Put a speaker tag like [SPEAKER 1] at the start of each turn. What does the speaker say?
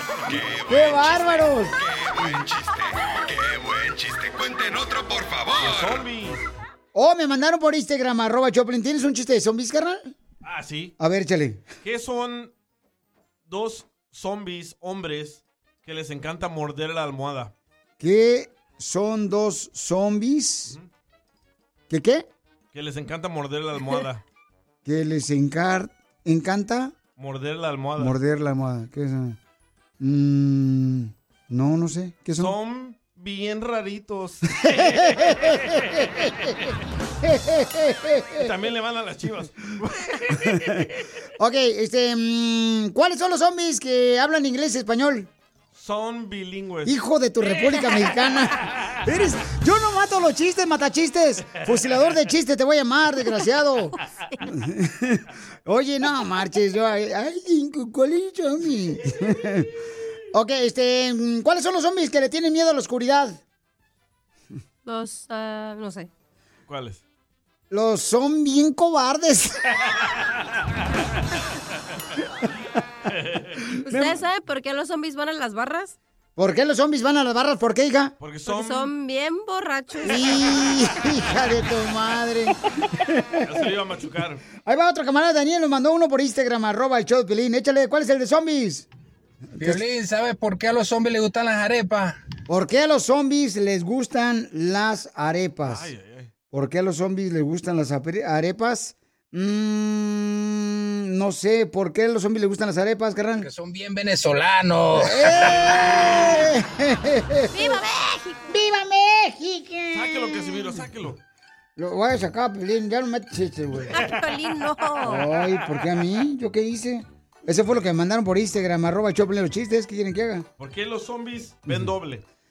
[SPEAKER 1] ¡Qué bárbaros!
[SPEAKER 2] ¡Qué buen chiste! ¡Qué buen chiste! ¡Cuenten otro, por favor!
[SPEAKER 1] Oh, me mandaron por Instagram, arroba Choplin. ¿Tienes un chiste de zombies, carnal?
[SPEAKER 3] Ah, sí.
[SPEAKER 1] A ver, échale.
[SPEAKER 3] ¿Qué son dos zombies hombres que les encanta morder la almohada?
[SPEAKER 1] ¿Qué son dos zombies? ¿Qué qué?
[SPEAKER 3] Que les encanta morder la almohada.
[SPEAKER 1] Que les encar- encanta
[SPEAKER 3] Morder la almohada.
[SPEAKER 1] morder la almohada. ¿Qué es? eso? Mm, no, no sé. ¿Qué son?
[SPEAKER 3] Son bien raritos. Y también le van a las chivas.
[SPEAKER 1] ok, este, mm, ¿cuáles son los zombies que hablan inglés y español?
[SPEAKER 3] Son bilingües.
[SPEAKER 1] Hijo de tu República Mexicana. Eres, yo no mato los chistes, matachistes. Fusilador de chistes, te voy a llamar, desgraciado. Oye, no, marches. Yo, ay, ay, ¿cuál es el zombie? ok, este, mm, ¿cuáles son los zombies que le tienen miedo a la oscuridad?
[SPEAKER 4] Los, ah, no sé.
[SPEAKER 3] ¿Cuáles?
[SPEAKER 1] Los son bien cobardes.
[SPEAKER 4] ¿Ustedes saben por qué los zombies van a las barras?
[SPEAKER 1] ¿Por qué los zombies van a las barras? ¿Por qué, hija?
[SPEAKER 3] Porque
[SPEAKER 4] Porque son bien borrachos.
[SPEAKER 1] Hija de tu madre.
[SPEAKER 3] Ya se lo iba a machucar.
[SPEAKER 1] Ahí va otro camarada, Daniel, nos mandó uno por Instagram, arroba el show de Piolín. Échale, ¿cuál es el de zombies?
[SPEAKER 5] Piolín, ¿sabes por qué a los zombies les gustan las arepas?
[SPEAKER 1] ¿Por qué a los zombies les gustan las arepas? ¿Por qué a los zombies les gustan las apre- arepas? Mm, no sé, ¿por qué a los zombies les gustan las arepas, carnal? Que
[SPEAKER 5] son bien venezolanos.
[SPEAKER 1] ¡Viva México! ¡Eh! ¡Viva México!
[SPEAKER 3] Sáquelo, Casimiro, sáquelo.
[SPEAKER 1] Lo voy a sacar, Piolín, ya no me chistes, güey.
[SPEAKER 4] Piolín, no.
[SPEAKER 1] Ay, ¿por qué a mí? ¿Yo qué hice? Eso fue lo que me mandaron por Instagram, arroba el show de Piolín, los chistes, ¿qué quieren que haga?
[SPEAKER 3] ¿Por qué los zombies ven doble?